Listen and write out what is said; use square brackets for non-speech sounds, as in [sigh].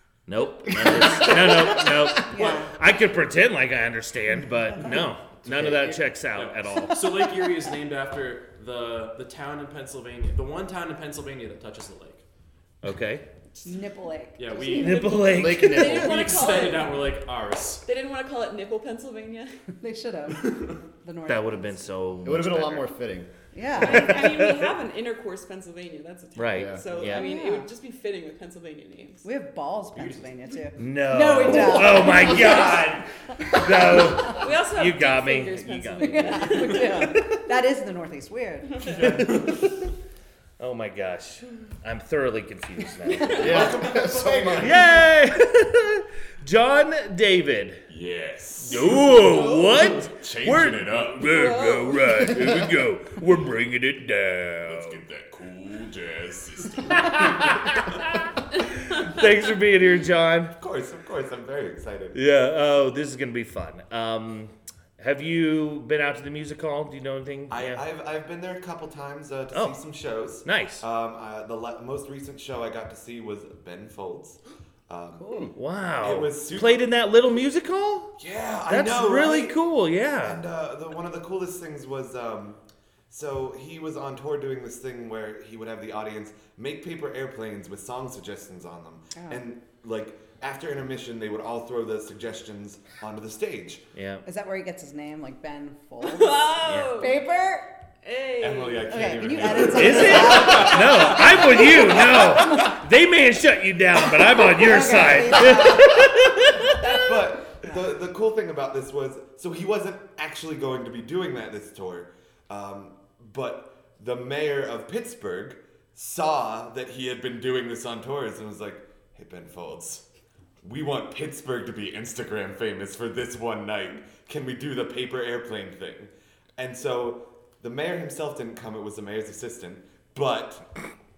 nope. no, no, no. Yeah. [laughs] I could pretend like I understand, but no. None of that checks out Yeah. at all. [laughs] so Lake Erie is named after the the town in Pennsylvania, the one town in Pennsylvania that touches the lake. Okay. Nipple ache. Yeah, we Nipple lake. Lake and They Nipple. didn't we want to call it. extended out. We're like ours. They didn't want to call it Nipple, Pennsylvania. [laughs] They should have. The north. That would have been so. It would have been a lot better. more fitting. [laughs] Yeah. I mean, we have an intercourse, Pennsylvania. That's a town. Right. Yeah. So Yeah. I mean, it would just be fitting with Pennsylvania names. We have balls, Pennsylvania too. No. No, we don't. Oh [laughs] my god. No. We also have You got Dick me. Fingers, You got me. [laughs] We Pennsylvania. do. That is the Northeast weird. [laughs] [laughs] Oh my gosh. I'm thoroughly confused now. Yeah, [laughs] so much. Yay! [laughs] John David. Yes. [laughs] Ooh, what? Changing it up. All right, here we [laughs] go. We're bringing it down. Get that cool jazz system. [laughs] Thanks for being here, John. of course, of course. I'm very excited. Yeah. Oh, this is gonna be fun. Um, have you been out to the music hall? Do you know anything? I, yeah. I've, I've been there a couple times uh, to Oh. see some shows. Nice. Um, uh, the la- most recent show I got to see was Ben Folds. Um, wow. it was super- played in that little music hall. Yeah, That's I know. really right? cool. Yeah. And uh, the, one of the coolest things was um, so he was on tour doing this thing where he would have the audience make paper airplanes with song suggestions on them. And like after intermission, they would all throw the suggestions onto the stage. yeah. Is that where he gets his name? Like Ben [laughs] Folds? Oh, Paper? hey. Emily, I can't Okay, even can you hear edit Is it? No, I'm with you. No, [laughs] they may have shut you down, but I'm on your [laughs] Okay, side. [laughs] But the, the cool thing about this was, so he wasn't actually going to be doing that this tour, um, but the mayor of Pittsburgh saw that he had been doing this on tours and was like, "Hey Ben Folds, we want Pittsburgh to be Instagram famous for this one night. Can we do the paper airplane thing?" And so the mayor himself didn't come; it was the mayor's assistant, but. [clears throat]